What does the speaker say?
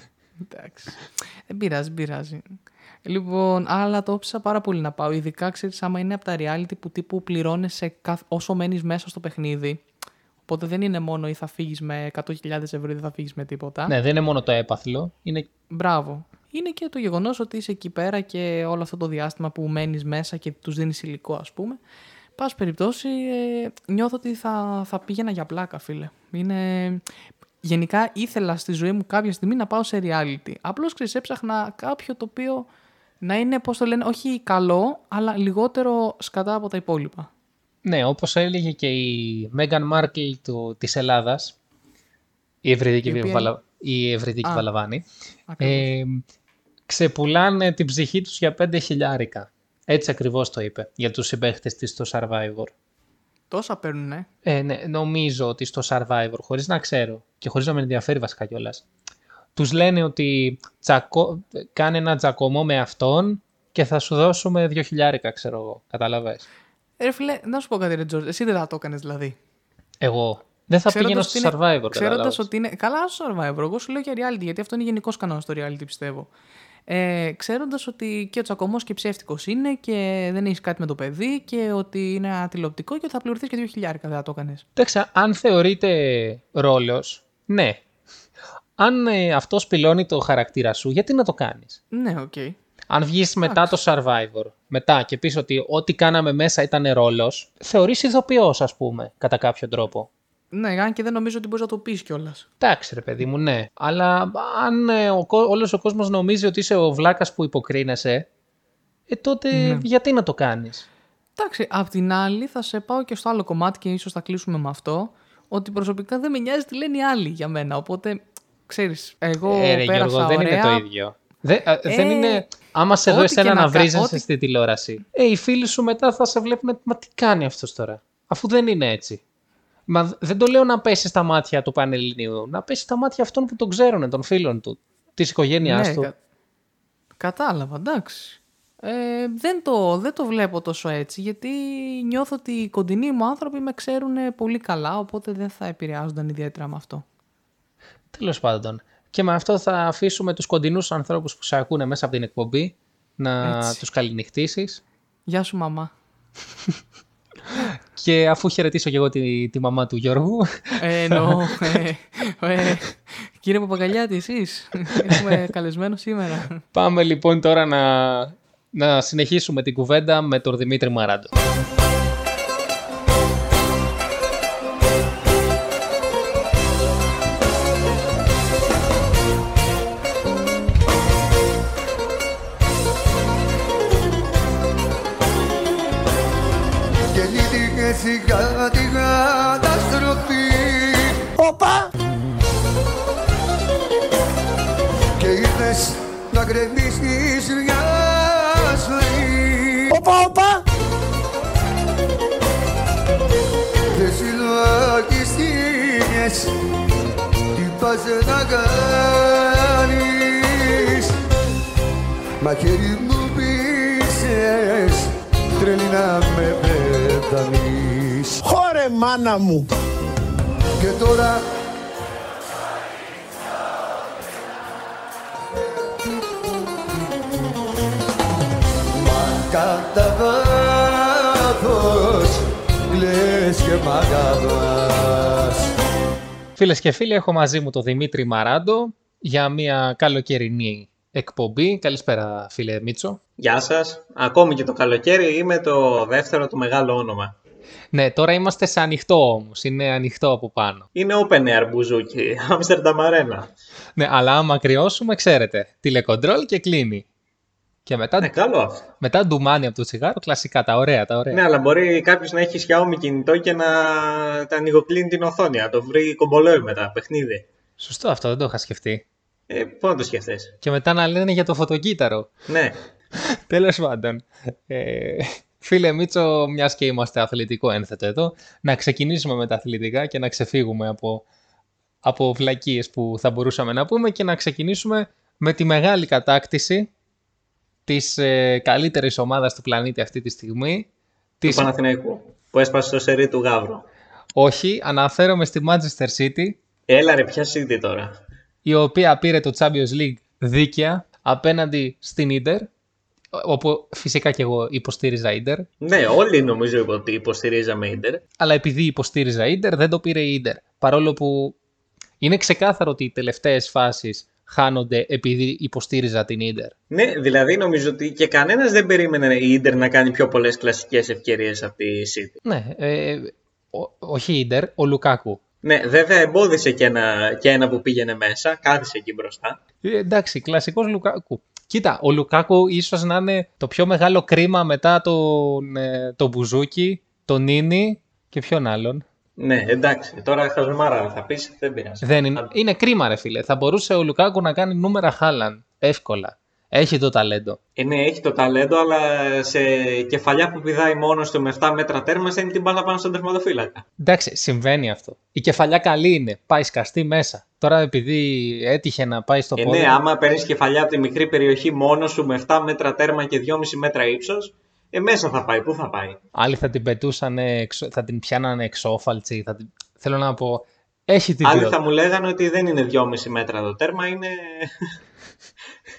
Εντάξει. Δεν πειράζει, δεν πειράζει. Λοιπόν, αλλά το όψισα πάρα πολύ να πάω. Ειδικά ξέρεις, άμα είναι από τα reality που τύπου πληρώνεσαι καθ... όσο μένεις μέσα στο παιχνίδι. Οπότε δεν είναι μόνο ή θα φύγεις με 100.000 ευρώ ή δεν θα φύγεις με τίποτα. Ναι, δεν είναι μόνο το έπαθλο. Είναι Μπράβο. Είναι και το γεγονός ότι είσαι εκεί πέρα και όλο αυτό το διάστημα που μένεις μέσα και τους δίνεις υλικό, ας πούμε. Πάση περιπτώσει, ε, νιώθω ότι θα, θα πήγαινα για πλάκα, φίλε. Είναι... Γενικά ήθελα στη ζωή μου κάποια στιγμή να πάω σε reality. Απλώς ξέρεις, έψαχνα κάποιο το οποίο να είναι, πώς το λένε, όχι καλό, αλλά λιγότερο σκατά από τα υπόλοιπα. Ναι, όπως έλεγε και η Μέγαν Μάρκλ του, της Ελλάδας, η Ευρυδική, Η οποία Βαλα... η Ευρυδική Α. Βαλαβάνη, Ακριβώς. ε, ξεπουλάνε την ψυχή τους για πέντε χιλιάρικα. Έτσι ακριβώς το είπε για τους συμπαίχτες της στο Survivor. Τόσα παίρνουν, ε. Ε, ναι, νομίζω ότι στο Survivor, χωρίς να ξέρω και χωρίς να με ενδιαφέρει βασικά κιόλας. τους λένε ότι τσακώ... κάνε ένα τζακωμό με αυτόν και θα σου δώσουμε δύο χιλιάρικα, ξέρω εγώ. Καταλαβες. Ε, Ρε φίλε, να σου πω κάτι, ρε Τζόρτζ. Εσύ δεν θα το έκανες δηλαδή. Εγώ δεν θα πήγαινα Ξέροντας στο ότι είναι- Survivor, Ξέροντας καταλάβες. ότι είναι. Καλά, στο Survivor. Εγώ σου λέω για reality, γιατί αυτό είναι γενικός κανόνας στο reality, πιστεύω. Ε, Ξέροντας ότι και ο τσακωμός και ψεύτικος είναι και δεν έχεις κάτι με το παιδί και ότι είναι ατηλεοπτικό και ότι θα πληρωθείς και δύο χιλιάρικα, δεν θα το έκανες. Εντάξει, αν θεωρείται ρόλος, ναι. Αν ε, αυτός σπηλώνει το χαρακτήρα σου, γιατί να το κάνεις; Ναι, οκ. Αν βγεις μετά το Survivor, μετά και πεις ότι ό,τι κάναμε μέσα ήταν ρόλος, θεωρείς ηθοποιός, ας πούμε, κατά κάποιο τρόπο. Ναι, αν και δεν νομίζω ότι μπορείς να το πεις κιόλας. Εντάξει ρε παιδί μου, ναι. Αλλά αν ε, ο, κο- όλος ο κόσμος νομίζει ότι είσαι ο βλάκας που υποκρίνεσαι, ε, τότε Ναι. γιατί να το κάνεις; Εντάξει, απ' την άλλη θα σε πάω και στο άλλο κομμάτι και ίσως θα κλείσουμε με αυτό. Ότι προσωπικά δεν με νοιάζει τι λένε οι άλλοι για μένα. Οπότε, ξέρεις, εγώ ε, ρε, πέρασα Γιώργο, δεν ωραία. είναι το ίδιο. Δε- α, δεν Ε, είναι. Άμα σε δω ό,τι εσένα και να, να κα- βρίζεσαι ό,τι- στη τηλεόραση, ε, οι φίλοι σου μετά θα σε βλέπουν. Μα τι κάνει αυτός τώρα, αφού δεν είναι έτσι. Μα δεν το λέω να πέσει στα μάτια του Πανελληνίου. Να πέσει στα μάτια αυτών που τον ξέρουν, των φίλων του, της οικογένειάς Ναι, του. κα- Κατάλαβα, εντάξει. Ε, δεν, το, δεν το βλέπω τόσο έτσι, γιατί νιώθω ότι οι κοντινοί μου άνθρωποι με ξέρουν πολύ καλά, οπότε δεν θα επηρεάζονταν ιδιαίτερα με αυτό. Τέλος πάντων. Και με αυτό θα αφήσουμε τους κοντινούς ανθρώπους που σε ακούνε μέσα από την εκπομπή να Έτσι. τους καληνυχτήσεις. Γεια σου μαμά. Και αφού χαιρετήσω και εγώ τη, τη μαμά του Γιώργου, Ε, εννοώ, ε, ε, κύριε Παπαγαλιάτη, εσείς έχουμε καλεσμένο σήμερα. πάμε λοιπόν τώρα να, να συνεχίσουμε την κουβέντα με τον Δημήτρη Μαράντο. Κάνεις. Μα χέρι μου πείσες τρελή να με πετανείς Χώρε μάνα μου. Και τώρα Μα κατά βάθος λες και μ' αγαπάς Φίλες και φίλοι, έχω μαζί μου τον Δημήτρη Μαράντο για μια καλοκαιρινή εκπομπή. Καλησπέρα, φίλε Μίτσο. Γεια σας. Ακόμη και το καλοκαίρι είμαι το δεύτερο του μεγάλο όνομα. Ναι, τώρα είμαστε σε ανοιχτό όμως. Είναι ανοιχτό από πάνω. Είναι open air μπουζούκι, Amsterdam Arena. Ναι, αλλά άμα κρυώσουμε, ξέρετε, τηλεκοντρόλ και κλείνει. Και μετά, Ναι, καλό αυτό. μετά ντουμάνι από το τσιγάρο, κλασικά, τα ωραία, τα ωραία. Ναι, αλλά μπορεί κάποιος να έχει Xiaomi κινητό και να τα ανοιγοκλίνει την οθόνη, να το βρει κομπολόι μετά, παιχνίδι. Σωστό αυτό, δεν το είχα σκεφτεί. Ε, πού να το σκεφτείς. Και μετά να λένε για το φωτοκύτταρο. Ναι, Τέλος πάντων. Ε, φίλε Μίτσο, μιας και είμαστε αθλητικό ένθετο εδώ, να ξεκινήσουμε με τα αθλητικά και να ξεφύγουμε από, από βλακίες που θα μπορούσαμε να πούμε και να ξεκινήσουμε με τη μεγάλη κατάκτηση της ε, καλύτερης ομάδας του πλανήτη αυτή τη στιγμή. του Της, Παναθηναϊκού, που έσπασε το σερί του Γαύρου. όχι, αναφέρομαι στη Manchester City, Έλα ρε, ποια City τώρα. η οποία πήρε το Champions League δίκαια απέναντι στην Ίντερ, όπου φυσικά και εγώ υποστήριζα Ίντερ, Ναι, όλοι νομίζω ότι υποστηρίζαμε Ίντερ. αλλά επειδή υποστήριζα Ίντερ δεν το πήρε η Ίντερ. Παρόλο που είναι ξεκάθαρο ότι οι τελευταίες φάσεις χάνονται επειδή υποστήριζα την Ίντερ. Ναι, δηλαδή νομίζω ότι και κανένας δεν περίμενε η Ίντερ να κάνει πιο πολλές κλασικές ευκαιρίες από τη City. Ναι, ε, ο- όχι η Ίντερ, ο Λουκάκου. Ναι, βέβαια εμπόδισε και ένα, και ένα που πήγαινε μέσα, κάθισε εκεί μπροστά. Ε, εντάξει, κλασικός Λουκάκου. Κοίτα, ο Λουκάκου ίσως να είναι το πιο μεγάλο κρίμα μετά τον, ε, τον Μπουζούκι, τον Νίνι και ποιον άλλον. Ναι, εντάξει, τώρα χαζομάρα θα πεις, δεν πειράζει. Δεν είναι, είναι κρίμα ρε φίλε. Θα μπορούσε ο Λουκάκου να κάνει νούμερα Χάλαν. Εύκολα. Έχει το ταλέντο. Ε, ναι, έχει το ταλέντο, αλλά σε κεφαλιά που πηδάει μόνο του με 7 μέτρα τέρμα, στέλνει την μπάλα πάνω στον τερματοφύλακα. Εντάξει, συμβαίνει αυτό. Η κεφαλιά καλή είναι. Πάει σκαστή μέσα. Τώρα επειδή έτυχε να πάει στο Ε, πόδι. ναι, άμα παίρνεις κεφαλιά από τη μικρή περιοχή μόνο σου με 7 μέτρα τέρμα και 2,5 μέτρα ύψος, ε, μέσα θα πάει. Πού θα πάει; Άλλοι θα την πετούσαν, εξω- θα την πιάνανε εξώφαλτσι. Θα την... Θέλω να πω. Έχει την Άλλοι θα ποιότητα. μου λέγανε ότι δεν είναι 2,5 μέτρα το τέρμα, είναι.